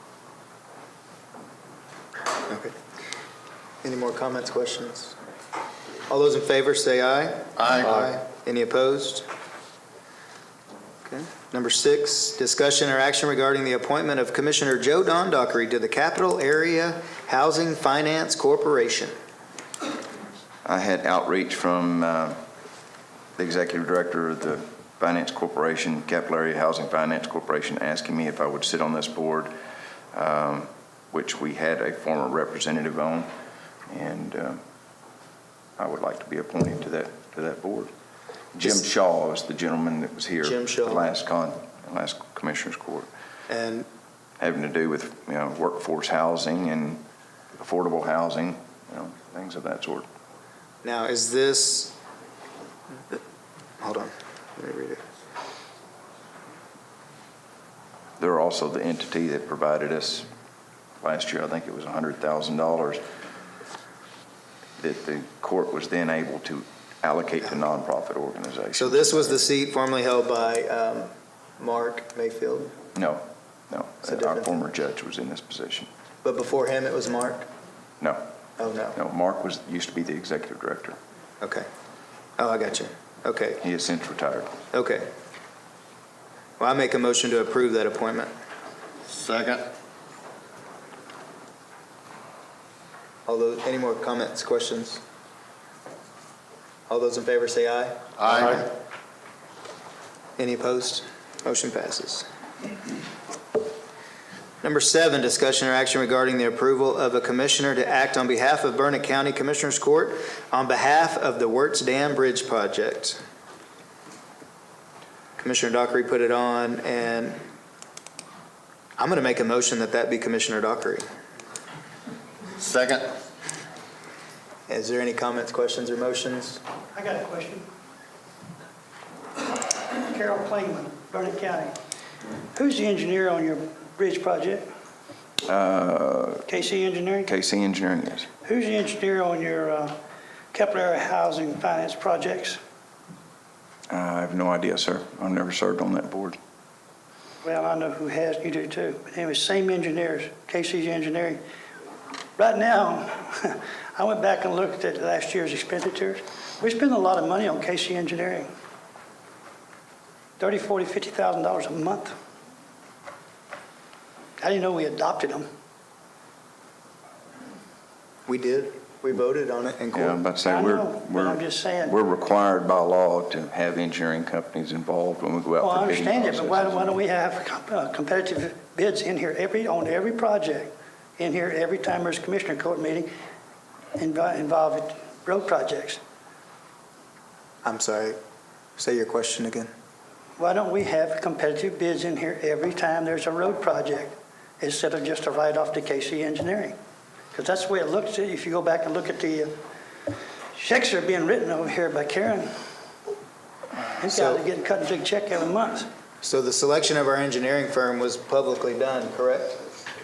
Okay. Any more comments, questions? All those in favor, say aye. Aye. Any opposed? Okay. Number six, discussion or action regarding the appointment of Commissioner Joe Don Dockery to the Capital Area Housing Finance Corporation. I had outreach from uh, the executive director of the Finance Corporation, Capital Area Housing Finance Corporation, asking me if I would sit on this board, um, which we had a former representative on, and uh, I would like to be appointed to that, to that board. Jim Is- Shaw is the gentleman that was here. Jim Shaw. the Last con, last Commissioners Court, And having to do with, you know, workforce housing and affordable housing, you know, things of that sort. now, is this, hold on, let me read it. They're also the entity that provided us, last year, I think it was $100,000, that the court was then able to allocate to nonprofit organizations. So this was the seat formerly held by um, Mark Mayfield, No, no. It's a Our different- former judge was in this position. but before him, it was Mark? No, Oh, no. no, Mark was, used to be the executive director. Okay. Oh, I got you. Okay, He has since retired. okay. Well, I make a motion to approve that appointment. Second. All those, any more comments, questions? All those in favor say aye. Aye. Any opposed? Motion passes. Number seven, discussion or action regarding the approval of a commissioner to act on behalf of Burnett County Commissioners Court on behalf of the Wertz Dam Bridge Project. Commissioner Dockery put it on, and I'm going to make a motion that that be Commissioner Dockery. Second. Is there any comments, questions, or motions? I got a question. Carol Klingman, Burnett County. Who's the engineer on your bridge project? Uh, KC Engineering? KC Engineering is. Who's the engineer on your uh, capital area housing finance projects? I have no idea, sir. I've never served on that board. Well, I know who has, you do too. But Anyway, same engineers, KC Engineering. Right now, I went back and looked at last year's expenditures. We spend a lot of money on KC Engineering. Thirty, forty, fifty thousand dollars a month. I didn't know we adopted them. We did. We voted on it in Yeah, court. I'm about to say, I we're, know, but we're. I'm just saying- We're required by law to have engineering companies involved when we go Well, Oh, I out for bidding understand it, but why, why processes. don't we have com- uh, competitive bids in here every, on every project? In here every time there's a commissioner court meeting invi- involving road projects? I'm sorry. Say your question again. Why don't we have competitive bids in here every time there's a road project instead of just a write-off to KC Engineering? Because that's the way it looks, if you go back and look at the uh, checks that are being written over here by Karen. These guys So- are getting cut a big check every month. So the selection of our engineering firm was publicly done, correct?